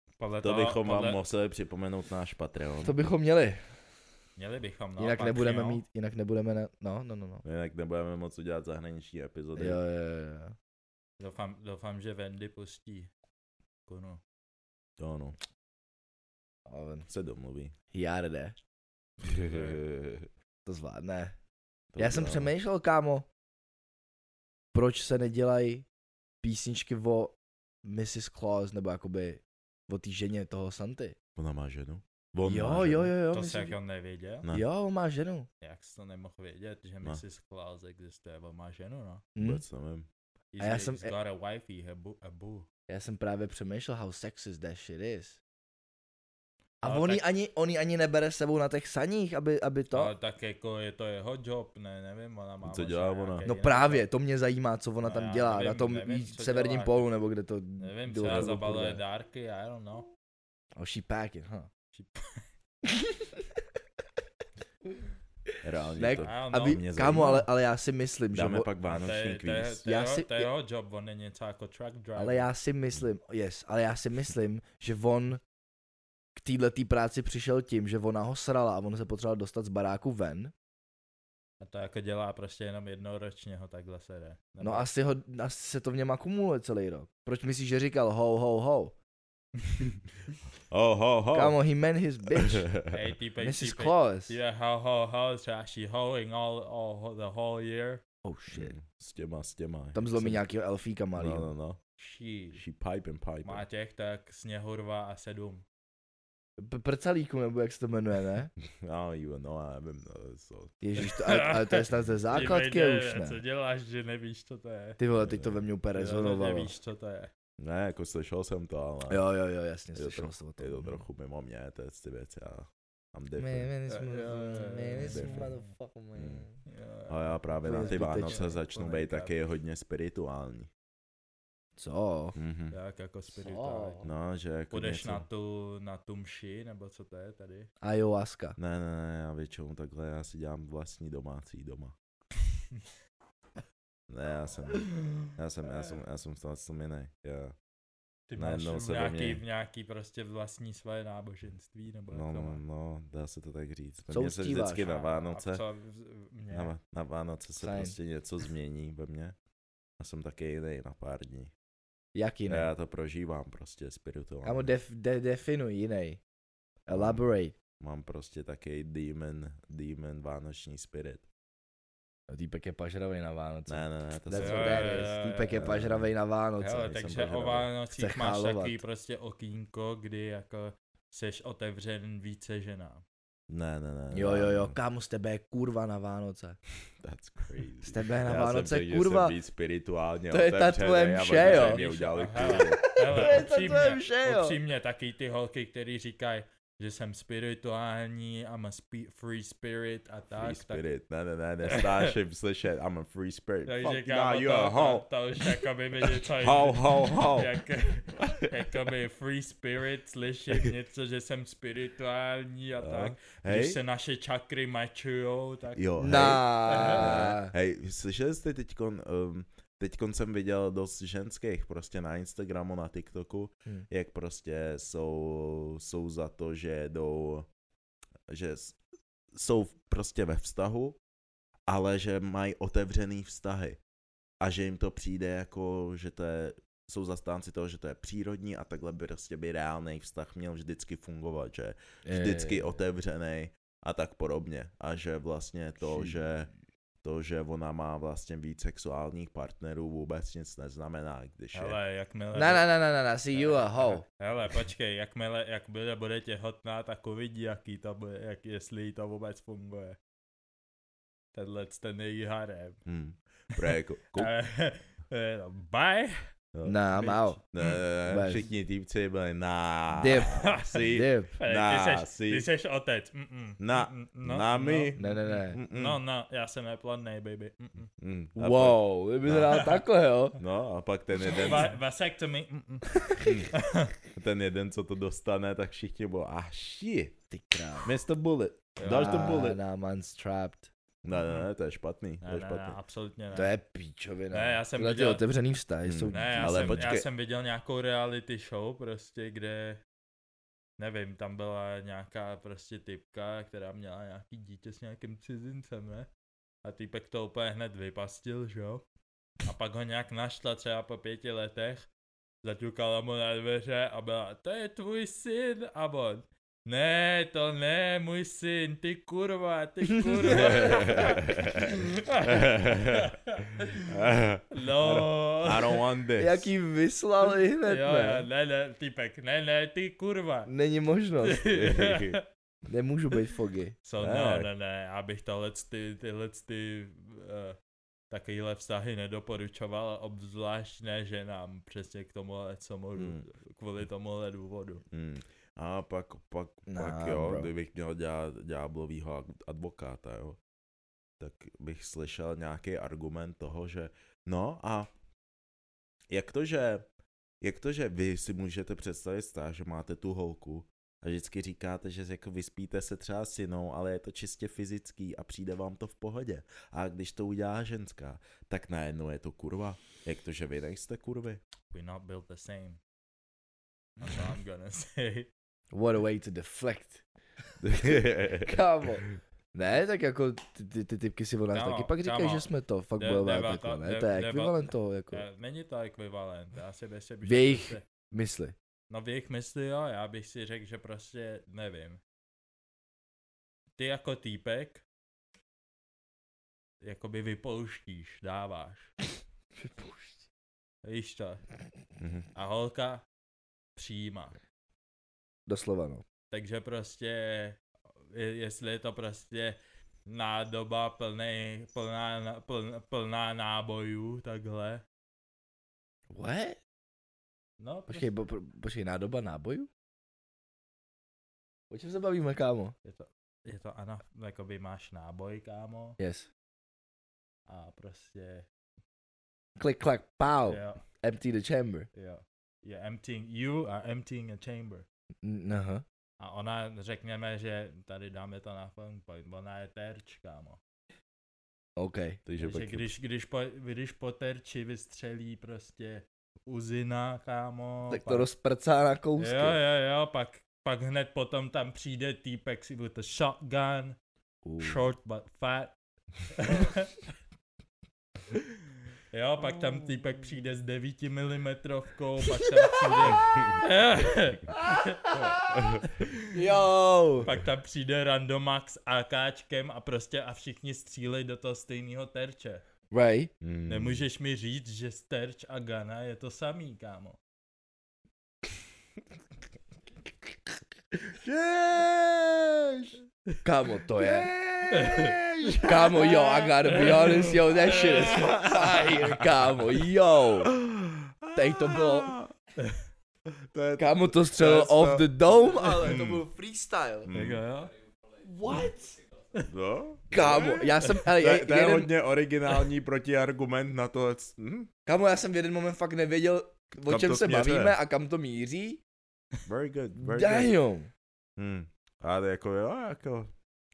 Podle to bychom vám podle- museli připomenout náš Patreon. To bychom měli. Měli bychom, no. No, jinak pak nebudeme jo. mít, jinak nebudeme na, no, no, no, no. Jinak nebudeme moc udělat zahraniční epizody. Jo, jo, jo, jo. Doufám, doufám, že Wendy pustí. Kunu. To no, Oven. se domluví. Jarde, to zvládne. To Já jsem uděláme. přemýšlel, kámo, proč se nedělají písničky o Mrs. Claus, nebo jakoby o té ženě toho Santy. Ona má ženu? On Jo, má jo, ženu. jo, jo, to jsi myslím, jako nevěděl? No. že- jo, on má ženu. Jak jsi to nemohl vědět, že No. Mrs. Claus existuje, on má ženu, no. Hm? Vůbec nevím. He's, A já jsem- he's got a wifey, a boo, a boo. Já jsem právě přemýšlel, how sexist that shit is. A Ale on ji tak- ani, on ji ani nebere s sebou na těch saních, aby, aby to... Ale tak jako je to jeho job, ne, nevím, ona má Co možná dělá ona? nějaký No jiný právě, job. to mě zajímá, co ona No, tam já dělá nevím, na tom nevím, jí- co severním dělá. polu, nebo kde to... Nevím, důl třeba nebo zabaluje kurva. dárky, I don't know. Oh, she packing, huh? She- Reálně Ne, to. I don't know. Aby, mě kámo, zajímá. ale, ale já si myslím, že... Dáme o- To pak je- vánoční to je- kvíz. to je Já jeho- si- To je jeho job, on je něco jako truck driver. Ale já si myslím, yes, ale já si myslím, že on k této práci přišel tím, že ona ho srala a on se potřeboval dostat z baráku ven. A to jako dělá prostě jenom jednou ročně ho takhle sere. Nebo- No asi, ho, asi se to v něm akumuluje celý rok. Proč myslíš, že říkal ho, ho, ho? Oh, ho, ho. Oh. Kámo, he meant his bitch. Hej, týpek, Mrs. týpek. Claus. Yeah, ho, ho, ho, třeba she hoeing all, all, the whole year. Oh shit. S těma, s těma. Tam zlomí Jsem- nějakého elfíka No, malýho. no, no. She. She pipe and pipe. Má těch tak sněhurva a sedm. P- Prcalíku, nebo jak se to jmenuje, ne? No, jo, no, já nevím, no, so. Ježíš, to, ale, ale to je snad ze základky Dívej, už, dívej, Co ne? děláš, že nevíš, co to je? Ty vole, teď to ve mně úplně Ty rezonovalo. Nevíš, co to je. Ne, jako slyšel jsem to, ale no. Jo, jo, jo, jasně, Je to slyšel trochu- jsem o tom. je to trochu mimo mě, to je ty věci, já I'm Man, different. man, this Eh, jo, jo, motherfucker, jo, Hmm. man, this different. motherfucker, man. Mm. Jo. A já právě To je jako na ty zbytečný. Vánoce začnu Úplnej být taky hodně spirituální. Co? Mhm. Tak jako spirituální. Co? No, že jako Půjdeš něco... na tu, na tu mši, nebo co to je tady? Ayahuasca. Ne, ne, ne, já většinou takhle, já si dělám vlastní domácí doma. ne, já jsem, já jsem, já jsem, já jsem v tom, jsem jiný. Já, Ty Najednou máš se ve nějaký, mně- nějaký prostě vlastní své náboženství, nebo no, jak to no, má? no, dá se to tak říct. Co Ve mně se uctíváš? vždycky na A- Vánoce, A co v- mě? na, na Vánoce se Fajn. prostě něco změní ve mně. Já jsem taky jiný na pár dní. Jak A jiný? já to prožívám prostě spirituálně. Kámo, def, de, definuj jiný. Elaborate. Mám prostě taky demon, demon vánoční spirit. No, týpek je pažravej na Vánoce. Ne, ne, ne, to That's Jo, jsem... jo, what that jo, is. jo, Týpek je jo. pažravej na Vánoce. Hele, nejsem takže o požadavek. Vánocích Chce máš chálovat. takový prostě okýnko, kdy jako seš otevřen více ženám. Ne, ne, ne. Jo, ne, jo, jo, ne. kámo, z tebe je kurva na Vánoce. That's crazy. Z tebe je na Já jsem Vánoce teď, že kurva. Jsem víc spirituálně To je ta otevřený tvoje a mše, oni jo. se Mě udělali Aha. kurvu. To je Hele, to tvoje upřímně, vše, jo. upřímně, taky ty holky, který říkají, že jsem spirituální, I'm a spi- free spirit a tak. Free tak spirit. Ne, ne, ne, nestáším slyšet. I'm a free spirit. takže Fuck kámo, no, you a to, to, hoe. to už jako by mi něco Ho, ho, ho. Jak, jakoby free spirit slyšet něco, že jsem spirituální a Jo. tak. Když Hej, se naše čakry mačujou, tak jo, hej. Na. Hej, slyšeli jste teďkon, um, teďkon jsem viděl dost ženských prostě na Instagramu, na TikToku, Hm. jak prostě jsou, jsou za to, že jdou, že s- jsou v- prostě ve vztahu, ale že mají otevřený vztahy a že jim to přijde jako, že to je, jsou zastánci toho, že to je přírodní a takhle by prostě by reálný vztah měl vždycky fungovat, že vždycky otevřený a tak podobně. A že vlastně to, že to, že ona má vlastně víc sexuálních partnerů vůbec nic neznamená, když je... hele, jakmile... Na, na, na, na, na, na, see you a hoe. Hele, počkej, jakmile, jak bude, bude těhotná, tak uvidí, jaký to bude, jak, jestli jí to vůbec funguje. Tenhle ten její harem. Hm, prejko, kup, Ale- eh, no, Bye! Nah, I'm bitch. out. no. ne, ne, ne, vůbec. všichni týpci byli na... Dip, si, dip. Ale Ty na, seš, si, ty seš otec. Mm-mm. Na- Mm-mm. na my. Ne, ne, ne. Mm, mm, No, no, já jsem neplodnej, baby. Mm-mm. mm. A pak- Wow, kdyby to No. dal takhle, jo. No a pak ten jeden, Va- vasectomy. Mm-mm. ten jeden, co to dostane, tak všichni bylo, ah shit, Ty krám. Mr. Bullet, No. dáš to Ah, bullet. Na, man's trapped. Ne, ne, ne, to je špatný, to Ne, je ne, ne, špatný. absolutně ne. To je píčovina. Ne, já jsem Tyhle ty viděl- otevřený vztahy Hmm. jsou... Ne, já, Ale jsem, já počkej. jsem viděl nějakou reality show prostě, kde nevím, tam byla nějaká prostě typka, která měla nějaký dítě s nějakým cizincem, ne? A týpek to úplně hned vypastil, že jo? A pak ho nějak našla třeba po pěti letech, zaťukala mu na dveře a byla, to je tvůj syn, a on, Ne, to ne, můj syn, ty kurva, ty kurva. no. I don't want this. Jaký vyslali hned, Jo, jo, ne? ne, ne, typek, ne, ne, ty kurva. Není možnost. Nemůžu být fogy. Co, ne, Tak. ne, ne, abych tohle ty, tyhle ty uh, takovýhle vztahy nedoporučoval, obzvlášť ne ženám, přesně k tomu, co Hmm. hmm. kvůli tomuhle důvodu. Hmm. A pak, pak, Nah, pak jo, bro. kdybych měl dělat ďáblovýho advokáta, jo, tak bych slyšel nějaký argument toho, že no a jak to, že, jak to, že vy si můžete představit stáž, že máte tu holku a vždycky říkáte, že jako vyspíte se třeba s jinou, ale je to čistě fyzický a přijde vám to v pohodě. A když to udělá ženská, tak najednou je to kurva. Jak to, že vy nejste kurvy? We not built the same. That's what I'm gonna say. What a way to deflect. Kámo. Ne, tak jako ty, ty, ty typky si o nás Kámo, taky pak říkají, kámo. že jsme to fakt Ne- bojové neba- peklo, ne? ne- To je neba- ekvivalent toho, jako, Eh, Není to ekvivalent, já si myslím, že... V jejich- prostě- mysli. No v jejich mysli jo, já bych si řekl, že prostě nevím. Ty jako týpek, jakoby vypouštíš, dáváš, víš to. Mhm. A holka přijímá. Doslova, no. Takže prostě, je- jestli je to prostě nádoba plnej, plná, na- pln, plná nábojů, takhle. What? No, Počkej, bo, po, počkej, nádoba nábojů? O čem se bavíme, kámo? je to, je to ana, jakoby máš náboj, kámo, Yes. a prostě, Click, clack, pow. jo, Empty the chamber. jo. Je emptying, you are emptying a chamber. N- Aha. A ona, řekněme, že tady dáme to na funk point, ona je terč, kámo. OK. Takže Takže pak když, když, po, když po terči vystřelí prostě uzina, kámo. Tak to pak- rozprcá na kousky. Jo, jo, jo, pak, pak hned potom tam přijde týpek si with a shotgun, Uh. short but fat. jo, pak tam týpek přijde s 9 mm, pak tam Eh! přijde... Jo! pak tam přijde randomak s AKčkem a prostě a všichni střílejí do toho stejného terče. Hmm. Ray? Mm. Nemůžeš mi říct, že Sterč a Gana je to samý, kámo. Jež! Kámo, to je. Kámo, jo, I gotta be honest, yo, that shit is fire, kámo, yo. Teď to bylo- To je Kámo, to střelil off the dome, ale to Hmm. byl freestyle. Tak jo? What? No? Kámo, já jsem, ale To je, to je jeden, hodně originální protiargument na to, c- hm? kámo, já jsem v jeden moment fakt nevěděl, o Kam čem to se směřuje? bavíme a kam to míří. Very good, very good. Damn. Hm. A to jako jo, jako...